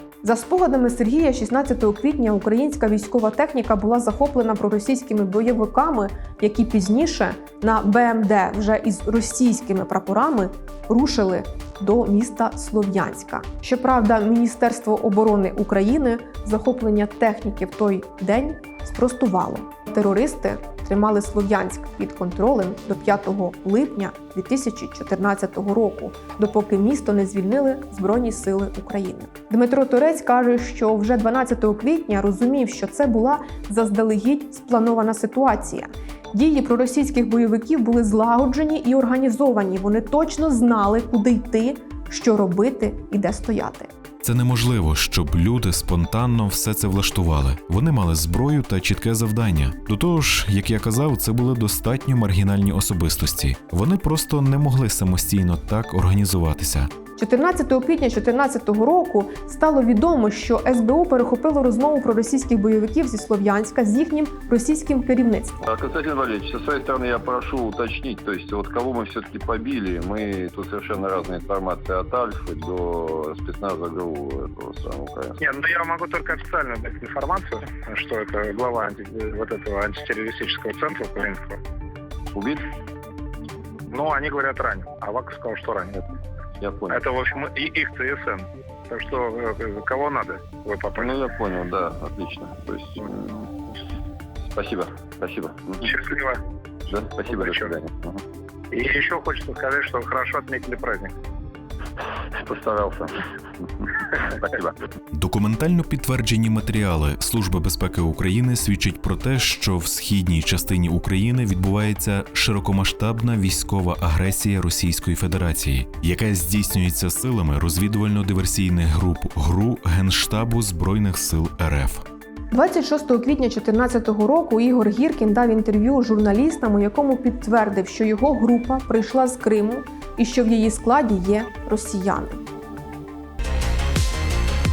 За спогадами Сергія, 16 квітня українська військова техніка була захоплена проросійськими бойовиками, які пізніше на БМД вже із російськими прапорами рушили до міста Слов'янська. Щоправда, Міністерство оборони України захоплення техніки в той день спростувало. Терористи тримали Слов'янськ під контролем до 5 липня 2014 року, допоки місто не звільнили Збройні Сили України. Дмитро Торець каже, що вже 12 квітня розумів, що це була заздалегідь спланована ситуація. Дії проросійських бойовиків були злагоджені і організовані. Вони точно знали, куди йти, що робити і де стояти. Це неможливо, щоб люди спонтанно все це влаштували. Вони мали зброю та чітке завдання. До того ж, як я казав, це були достатньо маргінальні особистості. Вони просто не могли самостійно так організуватися. 14 квітня 2014 року стало відомо, що СБУ перехопило розмову про російських бойовиків зі Слов'янська з їхнім російським керівництвом. Константин Валерьевич, со своєї сторони, я прошу уточнить, то есть вот кого мы все-таки побили, мы тут совершенно разная информация от Альфы до спецназа ГУ этого самого украинского. Нет, ну я могу только официально дать информацию, что это глава вот этого антитеррористического центра украинского. Убит? Ну, они говорят ранен, а Ваков сказал, что ранен. Я понял. Это, в общем, и их ЦСН. Так что э, э, кого надо, вы попали. Ну, я понял, да, отлично. То есть, спасибо, спасибо. Счастливо. Да, спасибо, до свидания. Угу. И еще хочется сказать, что хорошо отметили праздник. Постарался. Спасибо. Документально підтверджені матеріали Служби безпеки України свідчать про те, що в східній частині України відбувається широкомасштабна військова агресія Російської Федерації, яка здійснюється силами розвідувально-диверсійних груп ГРУ Генштабу Збройних сил РФ. 26 квітня 2014 року Ігор Гіркін дав інтерв'ю журналістам, у якому підтвердив, що його група прийшла з Криму і що в її складі є росіяни.